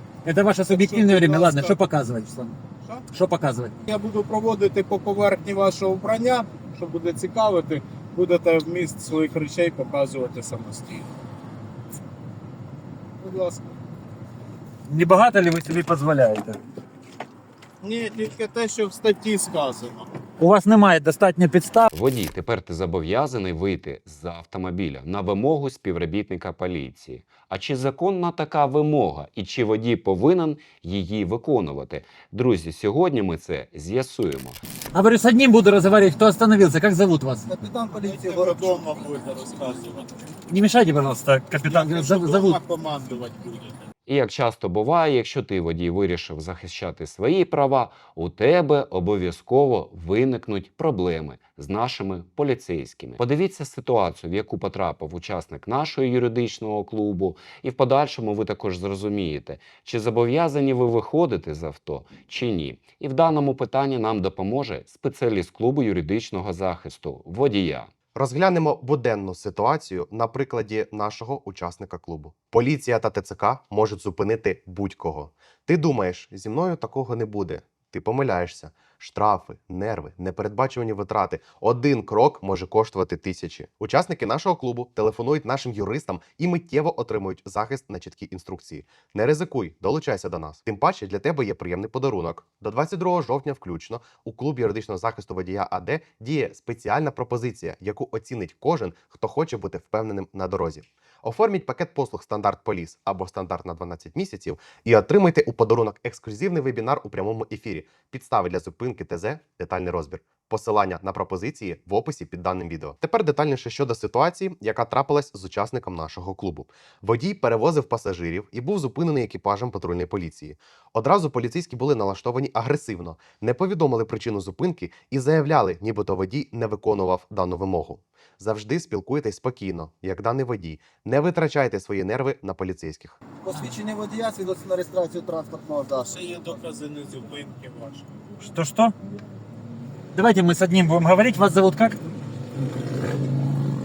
Це ваше субъективное время. Ладно, що показувати. Руслан? Що? показувати? Я буду проводити по поверхні вашого вбрання, що буде цікавити, будете вміст своїх речей показувати самостійно. Будь ласка. Не багато ли ви собі дозволяєте? Ні, тільки те, що в статті сказано. У вас немає достатньо підстав. Водій, тепер ти зобов'язаний вийти з автомобіля на вимогу співробітника поліції. А чи законна така вимога, і чи водій повинен її виконувати? Друзі, сьогодні ми це з'ясуємо. Говорю, с одним буду разговаривать, кто остановился. Как зовут вас? Капітан поліції Городома будете розказувати. Не мешайте, пожалуйста, капитан. Як Зов- Зовут. командувати будете. І як часто буває, якщо ти водій вирішив захищати свої права, у тебе обов'язково виникнуть проблеми з нашими поліцейськими. Подивіться ситуацію, в яку потрапив учасник нашого юридичного клубу, і в подальшому ви також зрозумієте, чи зобов'язані ви виходити з авто чи ні. І в даному питанні нам допоможе спеціаліст клубу юридичного захисту водія. Розглянемо буденну ситуацію на прикладі нашого учасника клубу. Поліція та ТЦК можуть зупинити будь-кого. Ти думаєш, зі мною такого не буде. Ти помиляєшся. Штрафи, нерви, непередбачувані витрати. Один крок може коштувати тисячі. Учасники нашого клубу телефонують нашим юристам і миттєво отримують захист на чіткі інструкції. Не ризикуй, долучайся до нас. Тим паче для тебе є приємний подарунок. До 22 жовтня, включно, у клубі юридичного захисту водія АД діє спеціальна пропозиція, яку оцінить кожен, хто хоче бути впевненим на дорозі. Оформіть пакет послуг стандарт Поліс або стандарт на 12 місяців і отримайте у подарунок ексклюзивний вебінар у прямому ефірі. Підстави для зупинки ТЗ, детальний розбір. Посилання на пропозиції в описі під даним відео. Тепер детальніше щодо ситуації, яка трапилась з учасником нашого клубу. Водій перевозив пасажирів і був зупинений екіпажем патрульної поліції. Одразу поліцейські були налаштовані агресивно, не повідомили причину зупинки і заявляли, нібито водій не виконував дану вимогу. Завжди спілкуйтесь спокійно, як даний водій. Не витрачайте свої нерви на поліцейських. Посвідчення водія, свідоцтво на реєстрацію транспортного засобу. Це є докази незупинки ваші. Что-что? Давайте мы с одним будем говорить. Вас зовут как?